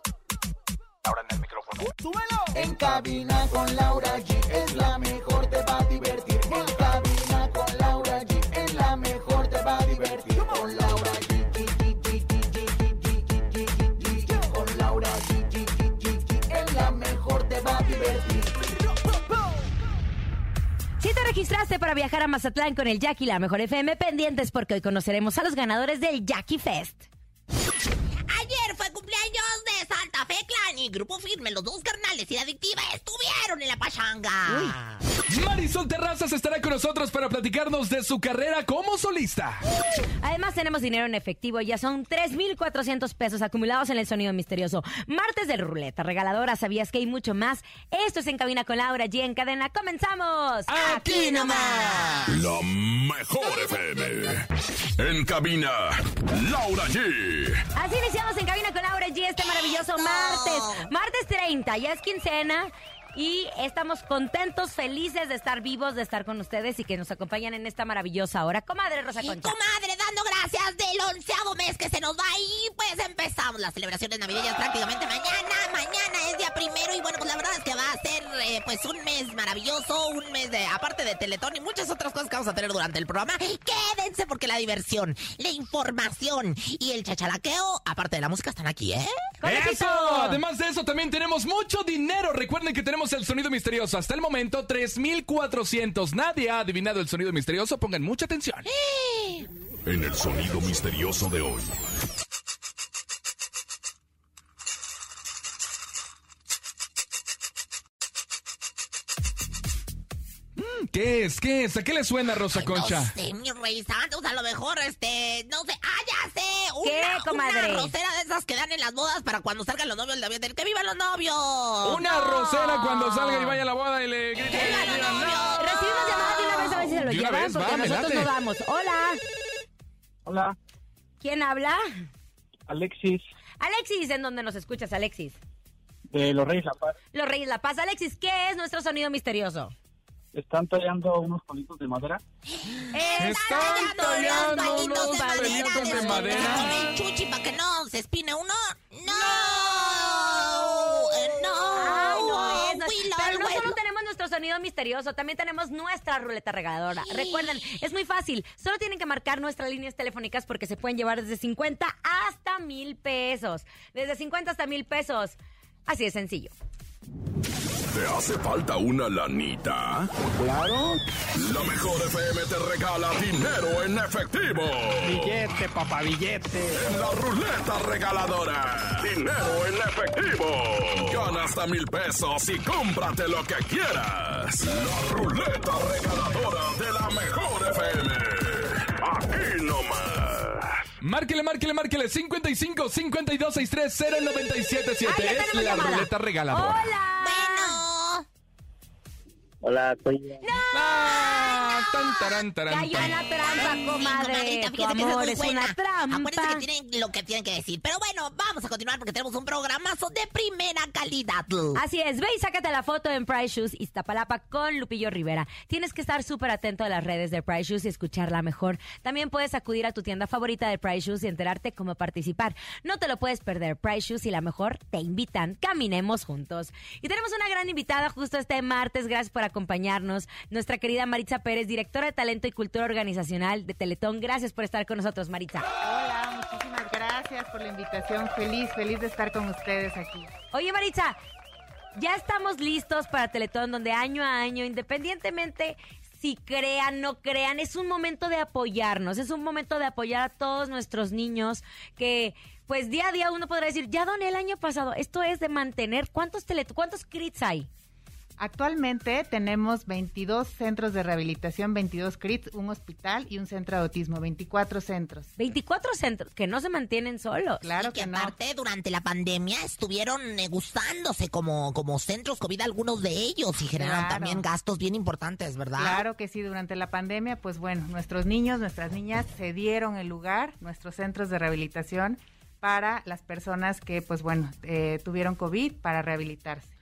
Ahora en el micrófono. ¡Súbelo! En cabina con Laura G es la mejor, te va a divertir. En cabina con Laura G es la mejor, te va a divertir. Con Laura G. G, G, G, G, G, G, G, G, G, G, G. Con Laura G, G, G, G, G, es la mejor, te va a divertir. Si te registraste para viajar a Mazatlán con el Jackie la mejor FM, pendientes porque hoy conoceremos a los ganadores del Jackie Fest. Ayer fue cumpleaños de Santa Fe Clan y Grupo Firme. Los dos carnales y la adictiva estuvieron en la pachanga. Marisol Terrazas estará con nosotros para platicarnos de su carrera como solista. Además, tenemos dinero en efectivo. Ya son 3,400 pesos acumulados en el sonido misterioso. Martes de ruleta, regaladora, sabías que hay mucho más. Esto es En Cabina con Laura G. En cadena, comenzamos. Aquí nomás. La mejor FM. En cabina, Laura G. Así iniciamos en cabina con Laura G este maravilloso martes. Martes 30, ya es quincena. Y estamos contentos, felices de estar vivos, de estar con ustedes y que nos acompañan en esta maravillosa hora. Comadre Rosa Y Concha. comadre, dando gracias del onceavo mes que se nos va y pues empezamos las celebraciones navideñas prácticamente mañana. Mañana es día primero y bueno, pues la verdad es que va a ser eh, pues un mes maravilloso, un mes de, aparte de Teletón y muchas otras cosas que vamos a tener durante el programa. Quédense porque la diversión, la información y el chachalaqueo, aparte de la música, están aquí, ¿eh? ¡Conejito! ¡Eso! Además de eso, también tenemos mucho dinero. Recuerden que tenemos el sonido misterioso. Hasta el momento, 3,400. Nadie ha adivinado el sonido misterioso. Pongan mucha atención. En el sonido misterioso de hoy. ¿Qué es? ¿Qué es? ¿A qué le suena, Rosa Concha? No sé, mi rey Santos, a lo mejor, este, no sé, ¡ah, ya sé! Una, ¿Qué, comadre? Una rosera de esas que dan en las bodas para cuando salgan los novios, la vida del que vivan los novios. Una rosera cuando salga y vaya a la boda y le grite. ¡Vivan los novios! Recibimos llamadas de una vez a ver si se lo De una llevan vez, porque va, me nosotros late. no damos. Hola, Hola, ¿quién habla? Alexis, Alexis, ¿en dónde nos escuchas, Alexis? de Los Reyes La Paz. Los Reyes La Paz. Alexis, ¿qué es nuestro sonido misterioso? Están tallando unos palitos de madera. Es- Están tallando unos palitos de madera. Con el chuchi para que no se espine uno. ¡No! Eh, ¡No! Ay, no es, no es. Fui la Pero no güey. solo tenemos nuestro sonido misterioso, también tenemos nuestra ruleta regaladora. Recuerden, es muy fácil. Solo tienen que marcar nuestras líneas telefónicas porque se pueden llevar desde 50 hasta mil pesos. Desde 50 hasta mil pesos. Así de sencillo. ¿Te hace falta una lanita? Claro, La mejor FM te regala dinero en efectivo. billete, papá, billete. En la ruleta regaladora. Dinero en efectivo. Gana hasta mil pesos y cómprate lo que quieras. La ruleta regaladora de la mejor FM. Aquí nomás. Márquele, márquele, márquele. 55 52 63 0977 Ay, Ah, ya Es tenemos la llamada. ruleta regaladora. ¡Hola! Bueno. Hola, soy. Ah, tan, taran, taran, Cayó en tan. la Sí, trampa, comadre. comadrita, Tu fíjate que esa amor es es muy buena. una trampa. Acuérdense que tienen lo que tienen que decir. Pero bueno, vamos a continuar porque tenemos un programazo de primera calidad. Así es, ve y sácate la foto en Price Shoes Iztapalapa con Lupillo Rivera. Tienes que estar súper atento a las redes de Price Shoes y escucharla mejor. También puedes acudir a tu tienda favorita de Price Shoes y enterarte cómo participar. No te lo puedes perder, Price Shoes y la mejor te invitan. Caminemos juntos. Y tenemos una gran invitada justo este martes. Gracias por acompañarnos. Nuestra querida Maritza Pérez, directora de Talento y Cultura Organizacional de Teletón. Gracias por estar con nosotros, Maritza. Hola, muchísimas gracias por la invitación. Feliz, feliz de estar con ustedes aquí. Oye, Maritza, ya estamos listos para Teletón, donde año a año, independientemente si crean, no crean, es un momento de apoyarnos, es un momento de apoyar a todos nuestros niños que, pues día a día uno podrá decir, ya doné el año pasado, esto es de mantener, ¿cuántos Teletón, cuántos crits hay? Actualmente tenemos 22 centros de rehabilitación, 22 CRITs, un hospital y un centro de autismo, 24 centros. 24 centros que no se mantienen solos. Claro que, aparte durante la pandemia estuvieron negusándose como, como centros COVID algunos de ellos y generaron Claro. también gastos bien importantes, ¿verdad? Claro que sí, durante la pandemia, pues bueno, nuestros niños, nuestras niñas se dieron el lugar, nuestros centros de rehabilitación para las personas que, pues bueno, eh, tuvieron COVID para rehabilitarse.